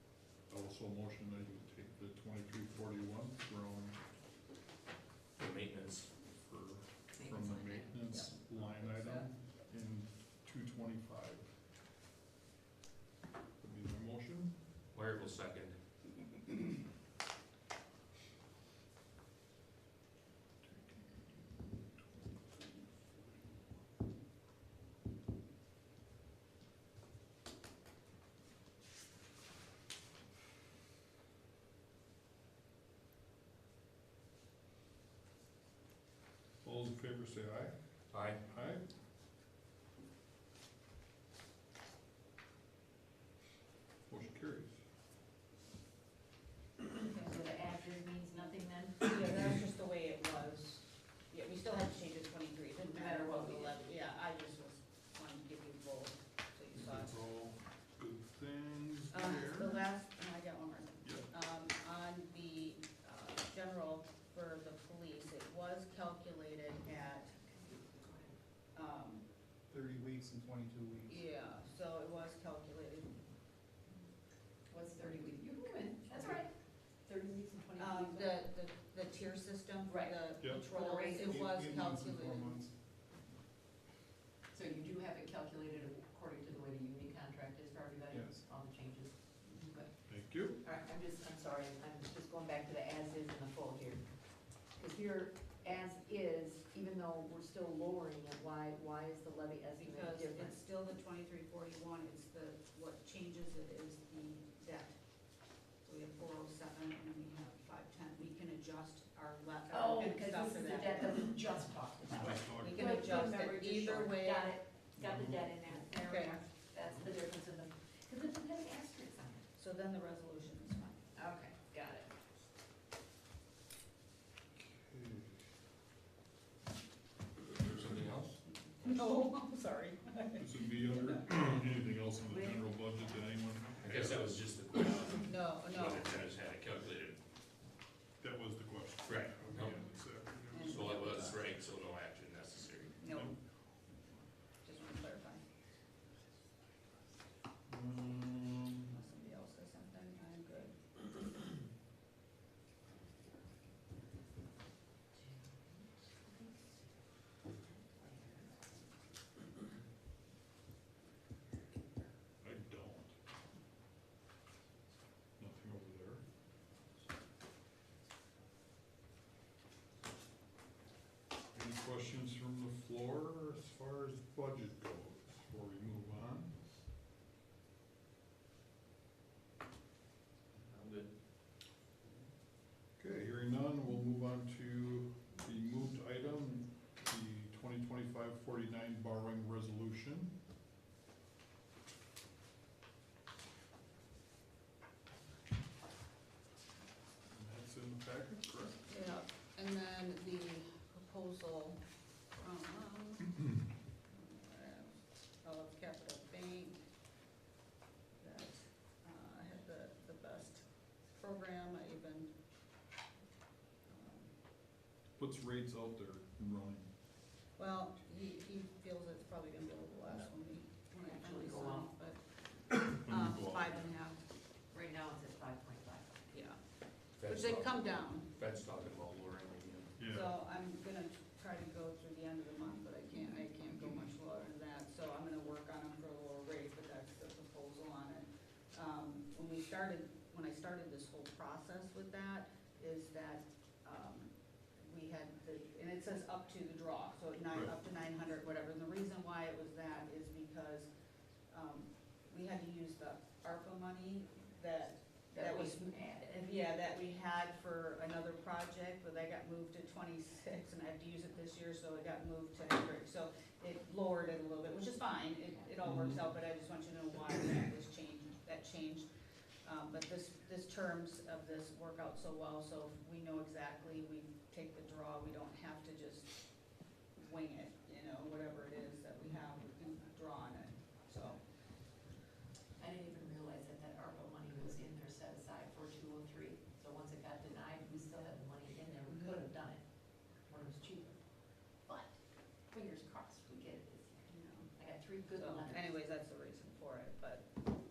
so motion that you take the twenty-two forty-one from, for maintenance. for, from the maintenance line item in two twenty-five. Would be my motion, Wyatt will second. all those in favor say aye. Aye. Aye. Motion carries. So the active means nothing then? Yeah, that's just the way it was. Yeah, we still had to change it to twenty-three, it didn't matter what we left, yeah, I just was wanting to give you both, so you saw it. That's all good things Um, the there. last, and I got one more. Yep. Um, on the, uh, general for the police, it was calculated at, um, thirty weeks and twenty-two weeks. yeah, so it was calculated, What's thirty weeks? You can win, that's all right. Thirty weeks and twenty um, weeks. the, the, the tier system for Right. the Yep. For the patrols, raises. it Eight- was eight months and four calculated. months. So you do have it calculated according to the way the union contract is for everybody? Yes. All the changes? Okay. Thank you. All right, I'm just, I'm sorry, I'm just going back to the as is and the full here. Because here, as is, even though we're still lowering it, why, why is the levy estimate Because different? it's still the twenty-three forty-one, it's the, what changes it is the debt. So we have four oh seven and we have five ten, we can adjust our left, Oh, our because this stuff is for the that. debt that we just talked about. Let's talk- We can Good, adjust remember, it you're either short. way. Got it, got the debt in there, there we Okay. are. That's the difference in the, because it has asterisks on it. So then the resolution is fine. Okay, got it. Something else? No, I'm sorry. This would be under anything else in the general budget that anyone. I guess that was just the question. No, no. What it says, had it calculated. That was the question. Right. Okay, this afternoon. And- So it was right, so no action necessary. No. Just want to clarify. Um, Unless somebody else says something, I'm good. I don't. Nothing over there. Any questions from the floor as far as budget goes before we move on? I'm good. Okay, hearing none, we'll move on to the moved item, the 2025-49 borrowing resolution. And that's in the packet, correct? Yeah, and then the proposal from, um, Olive Capital Bank that, uh, had the, the best program, I even, um, What's rates out there and running? well, he, he feels it's probably gonna be the last one we, when I finally Go saw, up. Mm-hmm. but, When um, you go out five there? and a half, Right now it's at five point five. yeah, Fed's which they've talking, come down. Fed's talking about lowering again. Yeah, So I'm gonna try to go through the end of the month, but I can't, I can't go much lower than that, so I'm gonna work on them for a lower rate, but that's the proposal on it. Um, when we started, when I started this whole process with that, is that, um, we had the, and it says up to the draw, so at nine, Right. up to nine hundred, whatever, and the reason why it was that is because, um, we had to use the ARPA money that That was- we added. and yeah, that we had for another project, but that got moved to twenty-six, and I have to use it this year, so it got moved to Hendrick. So it lowered it a little bit, which is fine, it, it all works out, but I just want you to know why that was changed, that changed. Um, but this, this terms of this work out so well, so we know exactly, we take the draw, we don't have to just wing it, you know, whatever it is that we have, we can draw on it, so. I didn't even realize that that ARPA money was in there set aside for two oh three. So once it got denied, we still had the money in there. We could have done it when it was cheaper. But fingers crossed, we get it this year. you know. I got three good So letters. anyways, that's the